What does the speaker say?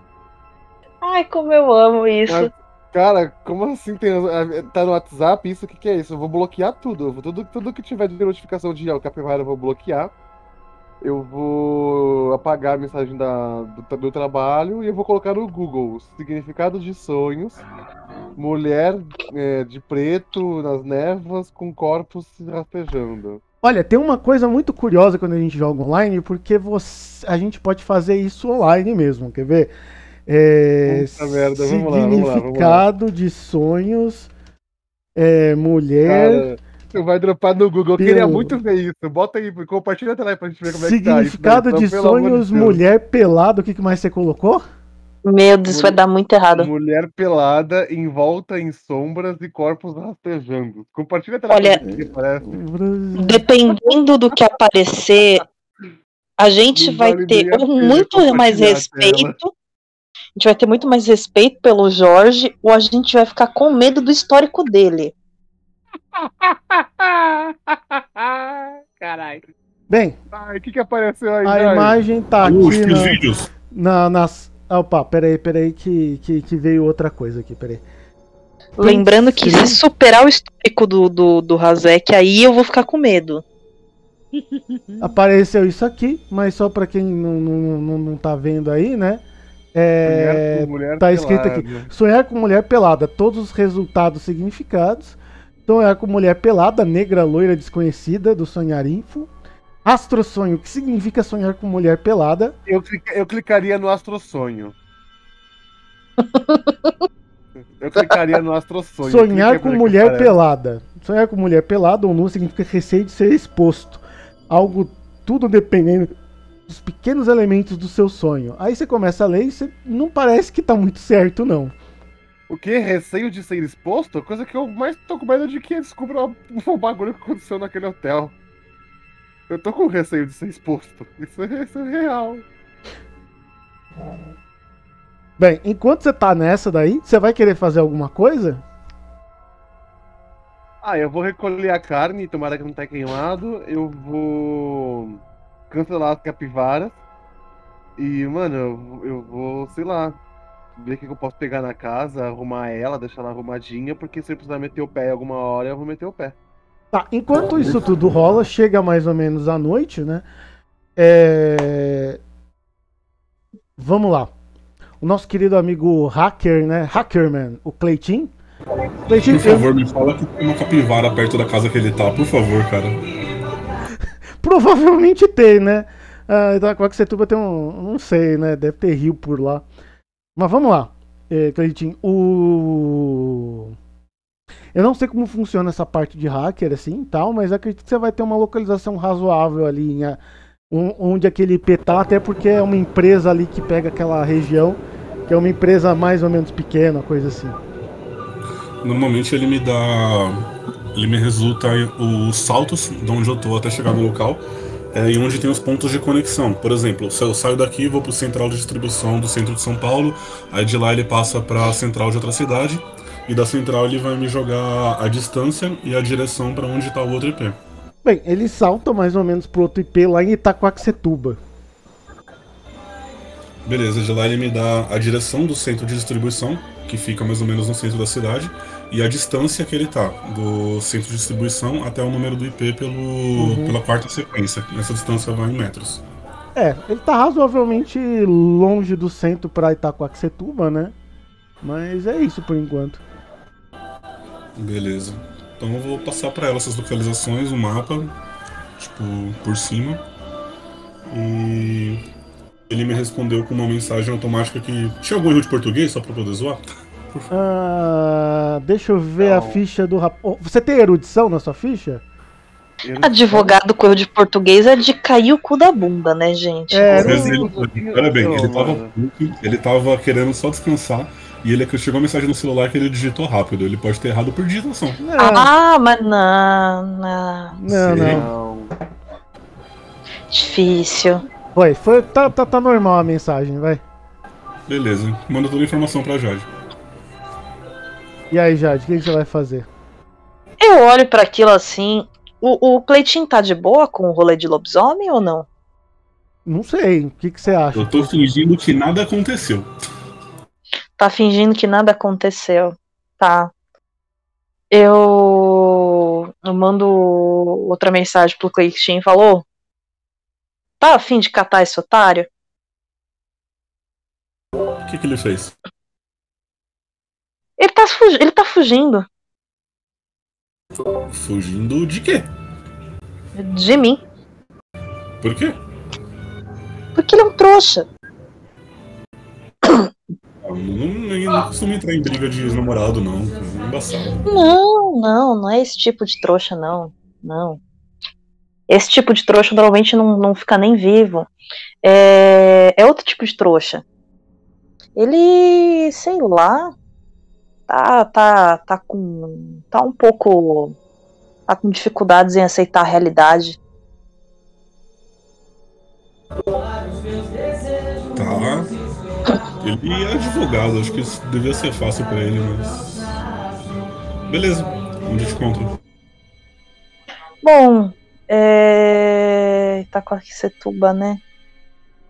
Ai, como eu amo isso. Mas, cara, como assim tem, tá no WhatsApp? Isso, o que, que é isso? Eu vou bloquear tudo. Vou- Tudo, tudo que tiver de notificação de ó, capivara eu vou bloquear. Eu vou apagar a mensagem da, do, do trabalho e eu vou colocar no Google significado de sonhos. Mulher é, de preto nas névoas com corpos se rastejando. Olha, tem uma coisa muito curiosa quando a gente joga online, porque você, a gente pode fazer isso online mesmo, quer ver? É, Puta merda, vamos lá, vamos lá, vamos lá. significado de sonhos, é, mulher, Cara, tu vai dropar no Google. Eu queria muito ver isso. Bota aí, compartilha a tela aí pra gente ver como é que tá. isso significado daí. de Então, sonhos, Deus. mulher pelado, o que, que mais você colocou? Meu Deus, vai dar muito errado. Mulher pelada, envolta em sombras e corpos rastejando. Compartilha a tela Olha- parece. Dependendo do que aparecer, a gente vai ter muito mais respeito. A gente vai ter muito mais respeito pelo Jorge, ou a gente vai ficar com medo do histórico dele. Caralho. Bem, Ai, o que que apareceu aí, a imagem tá Uh, aqui na, vídeos. na, nas... Opa, peraí, peraí, que, que, que veio outra coisa aqui, peraí. Lembrando que se superar o histórico do, do, do Razek, aí eu vou ficar com medo. Apareceu isso aqui, mas só pra quem não, não, não, não tá vendo aí, né? É, Mulher tá escrito pelada. aqui. Sonhar com mulher pelada, todos os resultados significados. Sonhar com mulher pelada, negra, loira, desconhecida, do sonhar info. Astrosonho, o que significa sonhar com mulher pelada? Eu, clica- eu clicaria no Astrosonho. Eu clicaria no Astrosonho. Sonhar Clica com mulher aparece. pelada. Sonhar com mulher pelada ou nu significa receio de ser exposto. Algo tudo dependendo dos pequenos elementos do seu sonho. Aí você começa a ler e você não parece que tá muito certo, não. O que? Receio de ser exposto? Coisa que eu mais tô com medo de que descubra o, o bagulho que aconteceu naquele hotel. Eu tô com receio de ser exposto. Isso é, isso é real. Bem, enquanto você tá nessa daí, você vai querer fazer alguma coisa? Ah, eu vou recolher a carne, tomara que não tá queimado. Eu vou cancelar as capivaras. E, mano, eu, eu vou, sei lá, ver o que eu posso pegar na casa, arrumar ela, deixar ela arrumadinha, porque se eu precisar meter o pé alguma hora, eu vou meter o pé. Tá, enquanto isso tudo rola, chega mais ou menos à noite, né? É... Vamos lá. O nosso querido amigo hacker, né? Hackerman, o Cleitinho. Cleitinho, Por favor, me fala que tem uma capivara perto da casa que ele tá, por favor, cara. Provavelmente tem, né? Ah, Itacoaxetuba tem um. Não sei, né? Deve ter rio por lá. Mas vamos lá, é, Cleitinho. O. Eu não sei como funciona essa parte de hacker assim tal, mas acredito que você vai ter uma localização razoável ali em on- onde aquele IP tá, até porque é uma empresa ali que pega aquela região, que é uma empresa mais ou menos pequena, coisa assim. Normalmente ele me dá. Ele me resulta os saltos de onde eu tô até chegar no local é, e onde tem os pontos de conexão. Por exemplo, se eu saio daqui e vou pro central de distribuição do centro de São Paulo, aí de lá ele passa pra central de outra cidade e da central ele vai me jogar a distância e a direção pra onde tá o outro IP. Bem, ele salta mais ou menos pro outro IP lá em Itacoaxetuba. Beleza, de lá ele me dá a direção do centro de distribuição, que fica mais ou menos no centro da cidade, e a distância que ele tá, do centro de distribuição até o número do IP pelo, pela quarta sequência. Essa distância vai em metros. É, ele tá razoavelmente longe do centro pra Itacoaxetuba, né? Mas é isso por enquanto. Beleza. Então eu vou passar pra ela essas localizações, o mapa, tipo, por cima. E ele me respondeu com uma mensagem automática que tinha algum erro de português só pra poder zoar? Ah, deixa eu ver a ficha do rapaz. Você tem erudição na sua ficha? Eu- Advogado com de português é de cair o cu da bunda, né, gente? É, Mas ele, parabéns, ele Não, tava mano. puto, ele tava querendo só descansar. E ele é chegou a mensagem no celular que ele digitou rápido. Ele pode ter errado por digitação. Não, Ah, mas não, não. não, não. Não. Difícil. Foi, foi tá, tá, tá normal a mensagem, vai. Beleza, manda toda a informação pra Jade. E aí, Jade, o que, que você vai fazer? Eu olho pra aquilo assim. O, o Cleitinho tá de boa com o rolê de lobisomem ou não? Não sei, o que, que você acha? Eu tô fingindo que nada aconteceu. Tá fingindo que nada aconteceu. Tá. Eu, eu mando outra mensagem pro Cleitinho e falou: Tá a fim de catar esse otário? O que, que ele fez? Ele tá, ele tá fugindo Fugindo de quê? de mim. Por quê? Porque ele é um trouxa. Ah, Não, não costuma entrar em briga de namorado, não. É embaçado. Não, não, não é esse tipo de trouxa, não. Não. Esse tipo de trouxa normalmente não, não fica nem vivo. É, é outro tipo de trouxa. Ele, sei lá, tá, tá, tá com, tá um pouco, tá com dificuldades em aceitar a realidade. Tá. Ele é advogado, acho que isso devia ser fácil pra ele, mas. Beleza, te encontro? Bom, é, tá com Setuba, né?